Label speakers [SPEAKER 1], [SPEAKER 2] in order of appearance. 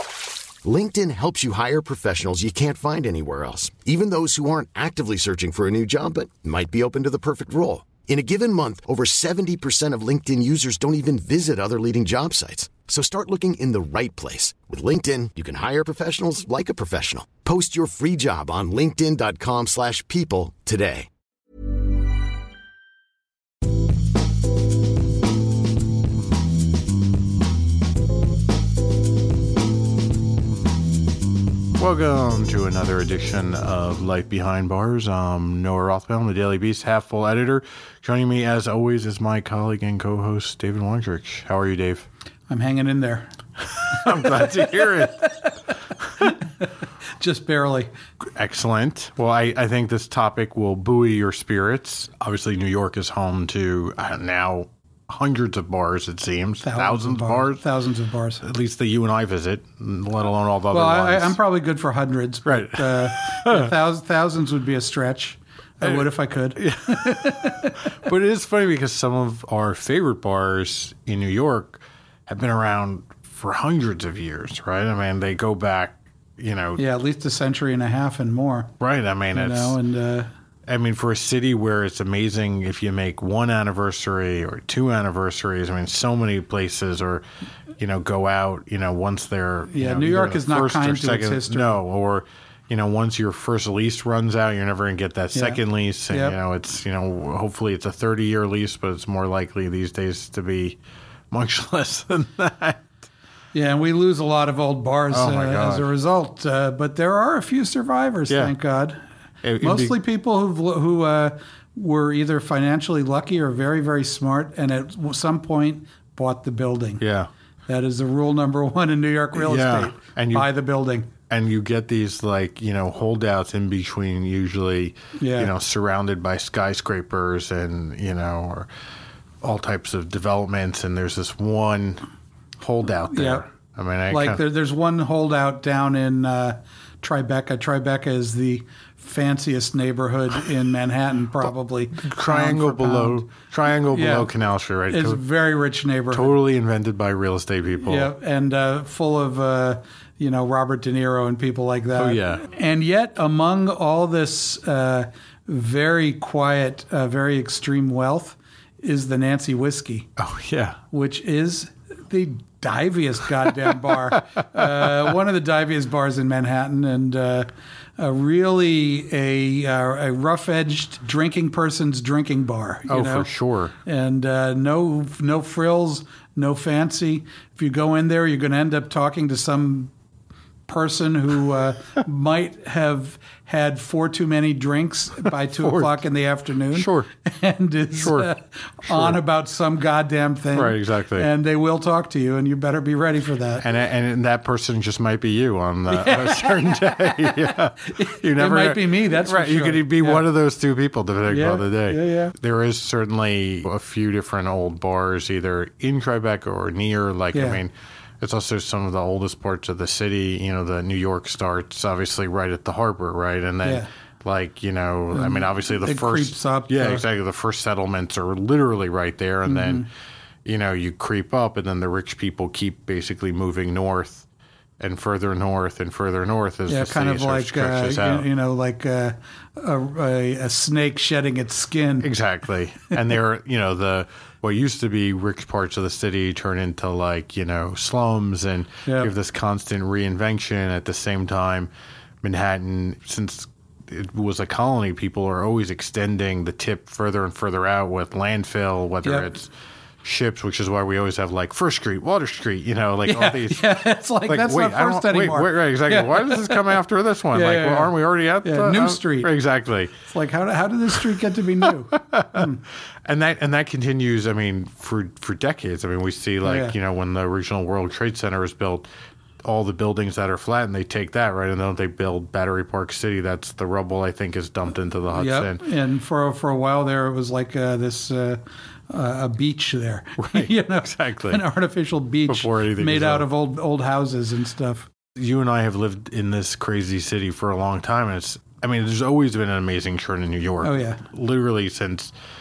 [SPEAKER 1] LinkedIn helps you hire professionals you can't find anywhere else, even those who aren't actively searching for a new job but might be open to the perfect role. In a given month, over 70% of LinkedIn users don't even visit other leading job sites. So start looking in the right place. With LinkedIn, you can hire professionals like a professional. Post your free job on linkedin.com slash people today.
[SPEAKER 2] Welcome to another edition of Life Behind Bars. I'm Noah Rothbaum, the Daily Beast half full editor. Joining me, as always, is my colleague and co host, David Wondrich. How are you, Dave?
[SPEAKER 3] I'm hanging in there,
[SPEAKER 2] I'm glad to hear it.
[SPEAKER 3] just barely.
[SPEAKER 2] Excellent. Well, I, I think this topic will buoy your spirits. Obviously, New York is home to uh, now hundreds of bars, it seems, thousands, of
[SPEAKER 3] bar-
[SPEAKER 2] bars,
[SPEAKER 3] Thousands of bars.
[SPEAKER 2] at least that you and I visit, let alone all the
[SPEAKER 3] Well,
[SPEAKER 2] other
[SPEAKER 3] I,
[SPEAKER 2] ones.
[SPEAKER 3] I'm probably good for hundreds.
[SPEAKER 2] Right.
[SPEAKER 3] But, uh, yeah, thous- thousands would be a stretch. I would if I could.
[SPEAKER 2] But it is funny because some of our favorite bars in New York have been around for hundreds of years, right? I mean, they go back, you know,
[SPEAKER 3] Yeah, at least a century and a half and more.
[SPEAKER 2] right? I mean,
[SPEAKER 3] You
[SPEAKER 2] it's,
[SPEAKER 3] know, and uh,
[SPEAKER 2] I mean, for a city where it's amazing if you make one anniversary or two anniversaries. I mean, so many places or, you know, go out, you know, once they're you
[SPEAKER 3] Yeah,
[SPEAKER 2] know,
[SPEAKER 3] New
[SPEAKER 2] either
[SPEAKER 3] York
[SPEAKER 2] the
[SPEAKER 3] is not
[SPEAKER 2] first or
[SPEAKER 3] kind to its
[SPEAKER 2] second-
[SPEAKER 3] history.
[SPEAKER 2] No, or you know, once your first lease runs out, you're never gonna get that second lease, and
[SPEAKER 3] Yep.
[SPEAKER 2] you know, it's you know, hopefully it's a 30 year lease, but it's more likely these days to be much less than that.
[SPEAKER 3] yeah, and we lose a lot of old bars
[SPEAKER 2] Oh, my
[SPEAKER 3] uh, as
[SPEAKER 2] God.
[SPEAKER 3] a result. Uh, but there are a few survivors,
[SPEAKER 2] Yeah.
[SPEAKER 3] thank God.
[SPEAKER 2] It- it'd be-
[SPEAKER 3] Mostly people who've, lo- who uh, were either financially lucky or very, very smart, and at some point bought the building.
[SPEAKER 2] yeah.
[SPEAKER 3] That is the rule number one in New York real
[SPEAKER 2] Yeah,
[SPEAKER 3] estate.
[SPEAKER 2] and you-
[SPEAKER 3] buy the building.
[SPEAKER 2] and you get these like you know holdouts in between usually
[SPEAKER 3] Yeah.
[SPEAKER 2] you know surrounded by skyscrapers and you know or all types of developments and there's this one holdout there
[SPEAKER 3] Yeah.
[SPEAKER 2] i mean I
[SPEAKER 3] like
[SPEAKER 2] kinda-
[SPEAKER 3] there, there's one holdout down in uh, Tribeca. Tribeca is the fanciest neighborhood in Manhattan, probably.
[SPEAKER 2] triangle
[SPEAKER 3] Pound for
[SPEAKER 2] below
[SPEAKER 3] pound.
[SPEAKER 2] triangle
[SPEAKER 3] Yeah.
[SPEAKER 2] below canal street right
[SPEAKER 3] It's a
[SPEAKER 2] To-
[SPEAKER 3] very rich neighborhood.
[SPEAKER 2] totally invented by real estate people
[SPEAKER 3] Yeah, and uh, full of uh, you know Robert De Niro and people like that.
[SPEAKER 2] Oh, yeah.
[SPEAKER 3] And yet, among all this uh, very quiet, uh, very extreme wealth, is the Nancy whiskey.
[SPEAKER 2] oh yeah
[SPEAKER 3] which is the diviest goddamn bar, uh, one of the diviest bars in Manhattan, and uh, a really a uh, a rough edged drinking person's drinking bar. you
[SPEAKER 2] oh
[SPEAKER 3] know?
[SPEAKER 2] for sure
[SPEAKER 3] And uh, no no frills, no fancy. If you go in there, you're going to end up talking to some person who uh, might have had four too many drinks by two o'clock in the afternoon
[SPEAKER 2] Sure.
[SPEAKER 3] and is
[SPEAKER 2] Sure.
[SPEAKER 3] uh, on about some goddamn thing.
[SPEAKER 2] Right, exactly.
[SPEAKER 3] And they will talk to you, and you better be ready for that.
[SPEAKER 2] and, and that person just might be you on, the, on a certain day. Yeah. You never
[SPEAKER 3] might be me, that's for
[SPEAKER 2] right. You
[SPEAKER 3] sure.
[SPEAKER 2] could be
[SPEAKER 3] Yeah.
[SPEAKER 2] one of those two people depending
[SPEAKER 3] Yeah,
[SPEAKER 2] upon the day.
[SPEAKER 3] yeah, yeah.
[SPEAKER 2] There is certainly a few different old bars either in Tribeca or near. Like I
[SPEAKER 3] Yeah.
[SPEAKER 2] mean, it's also some of the oldest parts of the city. You know, the New York starts obviously right at the harbor, right, and then.
[SPEAKER 3] Yeah. Mm-hmm.
[SPEAKER 2] Like you know, I mean, obviously the
[SPEAKER 3] it
[SPEAKER 2] first
[SPEAKER 3] creeps up
[SPEAKER 2] yeah,
[SPEAKER 3] the-
[SPEAKER 2] exactly. The first settlements are literally right there, and then
[SPEAKER 3] Mm-hmm.
[SPEAKER 2] you know you creep up, and then the rich people keep basically moving north and further north and further north as
[SPEAKER 3] Yeah,
[SPEAKER 2] the
[SPEAKER 3] kind
[SPEAKER 2] city
[SPEAKER 3] of
[SPEAKER 2] sort
[SPEAKER 3] like uh,
[SPEAKER 2] stretches out.
[SPEAKER 3] you, you know, like uh, a, a, a snake shedding its skin.
[SPEAKER 2] Exactly, and they're you know the what used to be rich parts of the city turn into like you know slums, and
[SPEAKER 3] Yeah.
[SPEAKER 2] you have this constant reinvention. At the same time, Manhattan, since it was a colony, people are always extending the tip further and further out with landfill, whether
[SPEAKER 3] Yep.
[SPEAKER 2] it's ships, which is why we always have like First Street, Water Street, you know, like all these.
[SPEAKER 3] Yeah, it's like, that's
[SPEAKER 2] wait,
[SPEAKER 3] not
[SPEAKER 2] I
[SPEAKER 3] first
[SPEAKER 2] don't- wait,
[SPEAKER 3] anymore.
[SPEAKER 2] Wait, right, exactly. Why does this come after this one?
[SPEAKER 3] Yeah,
[SPEAKER 2] like,
[SPEAKER 3] yeah,
[SPEAKER 2] well,
[SPEAKER 3] yeah.
[SPEAKER 2] aren't we already at
[SPEAKER 3] Yeah,
[SPEAKER 2] the
[SPEAKER 3] New
[SPEAKER 2] uh,
[SPEAKER 3] Street.
[SPEAKER 2] Exactly.
[SPEAKER 3] It's like how, how did this street get to be new?
[SPEAKER 2] and that and that continues. I mean, for for decades. I mean, we see like
[SPEAKER 3] yeah.
[SPEAKER 2] you know when the original World Trade Center was built, all the buildings that are flat, and they take that right, and then they build Battery Park City. That's the rubble I think is dumped into the Hudson.
[SPEAKER 3] Yep. And for for a while there, it was like uh, this uh, uh, a beach there,
[SPEAKER 2] Right.
[SPEAKER 3] you know,
[SPEAKER 2] Exactly.
[SPEAKER 3] an artificial beach
[SPEAKER 2] Before anything was
[SPEAKER 3] made out
[SPEAKER 2] out.
[SPEAKER 3] of old old houses and stuff.
[SPEAKER 2] You and I have lived in this crazy city for a long time, and it's I mean, there's always been an amazing churn in New York.
[SPEAKER 3] Oh, yeah.
[SPEAKER 2] literally since